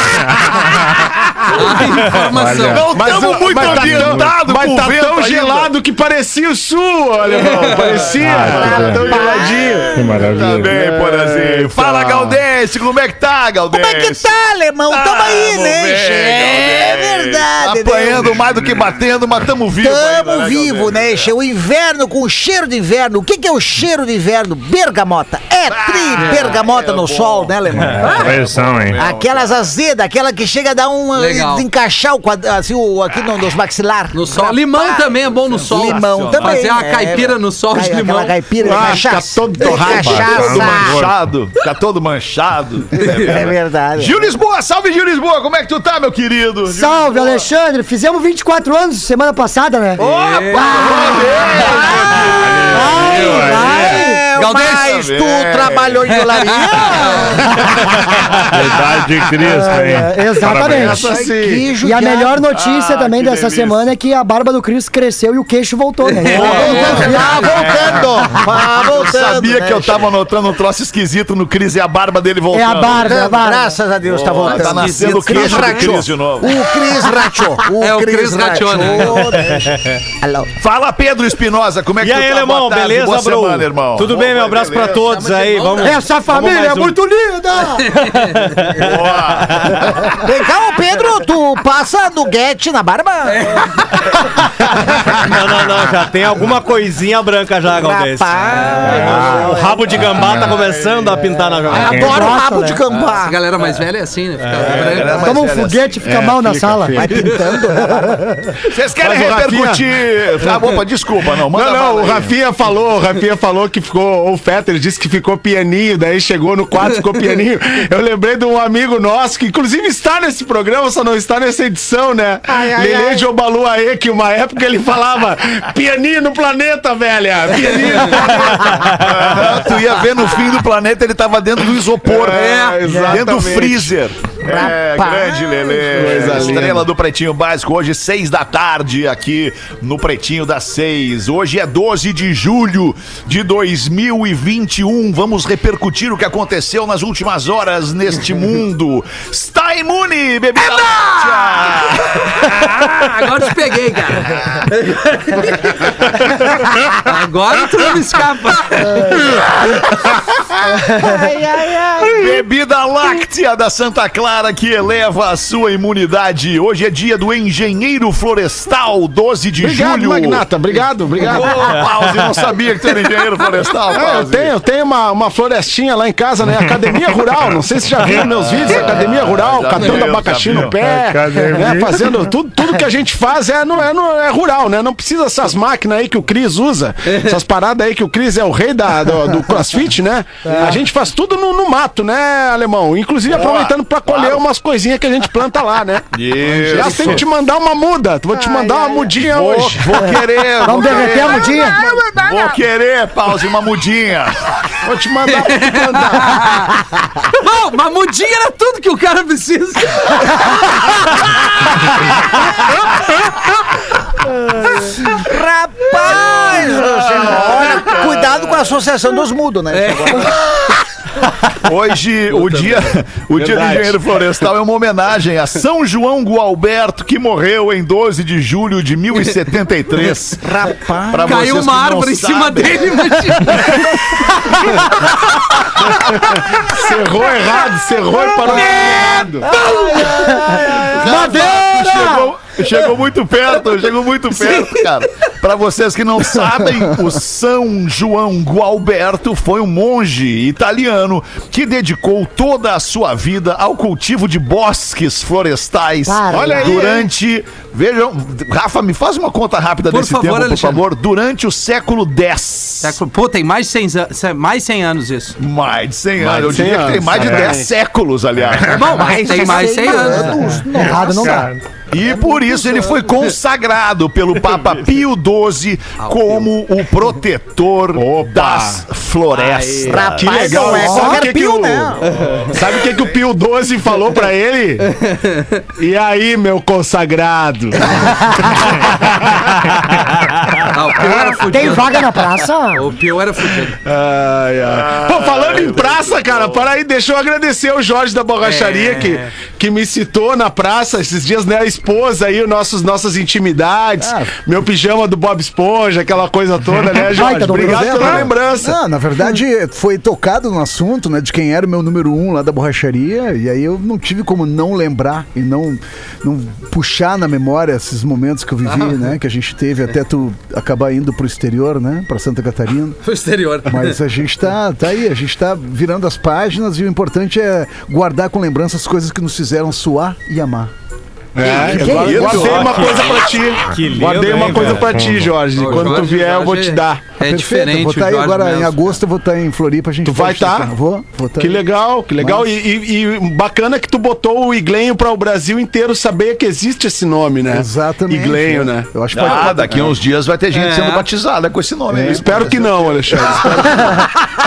A informação. Não estamos muito mas tá tão- ambientados Mas com tá o vento tão ainda. gelado que parecia o sul, alemão. Parecia. Tá Ah, tá que tão delícia. geladinho. Que Tá maravilha. bem, Porazinho. Fala, Galdense, como é que tá, Galdense? Como é que tá, alemão? Tamo aí, Tamo né? bem, é Galdense. verdade, né? Apanhando um mais do que batendo, mas tamo vivo ainda, Tamo né, vivo, Galdense? né? Che? O inverno com cheiro de inverno. O que, que é o cheiro de inverno? Bergamota. É tri bergamota é no bom. sol, né, alemão? Ah, pressão, hein? Aquelas azedas, aquela que chega a dar um. Legal. Desencaixar o quadro, assim, o, aqui no, nos maxilar. No sol. Limão também é bom no sol. Limão também. Fazer uma é. caipira no sol de Cai- limão. Aquela caipira, Ah, cachaça. É fica todo torrado, Tá todo Cachaça. manchado. Tá todo manchado. É verdade. Gil Lisboa, salve Gil Lisboa, como é que tu tá, meu querido? Gil Salve, Lisboa. Alexandre! Fizemos 24 anos semana passada, né? Galdês, É, Tu trabalhou em olaria? Verdade de Cristo, hein? É, exatamente. Essa sim. E a melhor notícia Ah, também que dessa delícia. semana é que a barba do Cris cresceu e o queixo voltou, É. Ah, né? Ah, Tá voltando. Tá Eu voltando. sabia né, que eu tava notando um troço esquisito no Cris e a barba dele voltando. É a barba, é a Voltando, barba. Graças a Deus, tá Tá, voltando. tá nascendo o Cris queixo do rachou. Cris de novo. O Cris rachou. É, o Cris rachou, Alô. Fala, Pedro Espinosa, como é que E tu aí, tá? Boa alemão, tarde, beleza, boa bro? semana, irmão. Tudo bem, meu abraço pra todos aí. Vamos. Essa família é mais um. muito linda! Vem cá, ô Pedro, tu passa nuguete na barba? É, Não, não, não, já tem alguma coisinha branca já, Galdês. Ah, o rabo de gambá tá começando a pintar na É, jogada. Adoro Gosta, rabo né? de A gambá. galera mais velha é assim, né? Fica branca. Mas Toma um era foguete, fica É. mal na sala. Vai pintando. Vocês querem Mas o Rafinha- repercutir? Ah, opa, desculpa, não. Manda Não, não, bala o aí. Rafinha falou, o Rafinha falou que ficou, o Fetter disse que ficou pianinho, daí chegou no quarto, ficou pianinho. Eu lembrei de um amigo nosso que inclusive está nesse programa, só não está nessa edição, né? Lele de Obalu Aê, que uma época ele falava pianinho no planeta, velha, pianinho. no Ah, tu ia ver no fim do planeta, ele tava dentro do isopor. É, né? exatamente. Dentro do freezer. É, Rapaz. grande Lelê. Coisa Estrela linda. do Pretinho Básico, hoje, seis da tarde, aqui no Pretinho das Seis. Hoje é 12 de julho de 2021. Vamos repercutir o que aconteceu nas últimas horas neste mundo. Está imune, bebida láctea! Agora te peguei, cara. Agora tu não me escapa. Ah, Bebida láctea da Santa Clara que eleva a sua imunidade. Hoje é dia do engenheiro florestal, 12 de Obrigado, julho. Magnata. Obrigado, obrigado. Ô, Pause, não sabia que tu era engenheiro florestal, É, eu Pause. tenho, eu tenho uma, uma florestinha lá em casa, né? Academia Rural, não sei se já viram meus vídeos, Academia Rural, já catando viu, abacaxi já no viu. pé, Academia. né? fazendo tudo, tudo que a gente faz é, não, é, não, é rural, né? Não precisa essas máquinas aí que o Cris usa, essas paradas aí que o Cris é o rei da, do, do crossfit, né? A gente faz tudo no, no mato, né, alemão? Inclusive aproveitando pra colher claro. umas coisinhas que a gente planta lá, né? Isso. Já tem que um te mandar uma muda, vou te mandar uma mudinha Vou, hoje. vou querer, vou Vamos derreter querer, a mudinha? vou querer, pause, uma mudinha. Vou te mandar. Não, uma mudinha era tudo que o cara precisa. Rapaz, Rogério, olha, cuidado com a associação dos mudos, É. né? Hoje, o dia, o dia do Verdade. engenheiro florestal é uma homenagem a São João Gualberto, que morreu em 12 de julho de 1073. Rapaz. Pra vocês Caiu que uma não árvore em cima sabem, dele, imagina. Cerrou errado, cerrou e parou errado. Chegou, chegou muito perto, chegou muito perto, cara. Pra vocês que não sabem, o São João Gualberto foi um monge italiano que dedicou toda a sua vida ao cultivo de bosques florestais. Para. Olha aí, Durante. Vejam, Rafa, me faz uma conta rápida Por desse favor, tempo, por Alexandre. favor. Durante o século X. Século- Tá Pô, tem mais 100, an- cem- mais 100 anos isso. Mais de 100 Mais anos. Eu de 100 diria que tem anos, mais de é. 10 séculos, aliás. Bom, mas tem mais 100 anos. Não, errado não dá. E por isso ele foi consagrado pelo Papa Pio XII como o protetor das florestas. Que legal, não é Sabe o qualquer que, que pio, o, é. sabe o que, que o Pio 12 falou pra ele? E aí, meu consagrado? Ah, o Pio era fudido. Tem vaga na praça? O Pio era fudido. Ai, ai. Pô, falando em praça, cara, para aí, deixa eu agradecer ao Jorge da Borracharia É. que, que me citou na praça esses dias, né? A esposa aí, os nossos, nossas intimidades, Ah. meu pijama do Bob Esponja, aquela coisa toda, né, Jorge? Baita do Obrigado presente, Ah, pela né? lembrança. Não, Ah, na verdade, foi tocado no assunto, né? De quem era o meu número um lá da borracharia. E aí eu não tive como não lembrar e não, não puxar na memória esses momentos que eu vivi, Ah. né? Que a gente teve até tu acabar indo pro exterior, né? Pra Santa Catarina. Foi exterior. Mas a gente tá, tá aí, a gente tá virando as páginas e o importante é guardar com lembrança as coisas que nos fizeram suar e amar. É, que guardei isso? guardei uma coisa pra ti. Que lindo, Guardei uma hein, coisa cara? pra ti, Jorge. Ô, Quando tu tipo, Jorge, vier, eu vou Jorge te é- dar. É Eu diferente vou estar o aí Jorge agora em Nelson. agosto, eu vou estar em Floripa, a gente Tu vai festa, tá? Vou, vou tá Que aí. legal, que legal. Mas- E, e- e bacana que tu botou o Iglenho para o Brasil inteiro saber que existe esse nome, né? Exatamente. Iglenho, né? Eu acho que pode Ah, daqui a uns dias vai ter gente É. sendo batizada com esse nome. né? aí. Espero que não, Alexandre.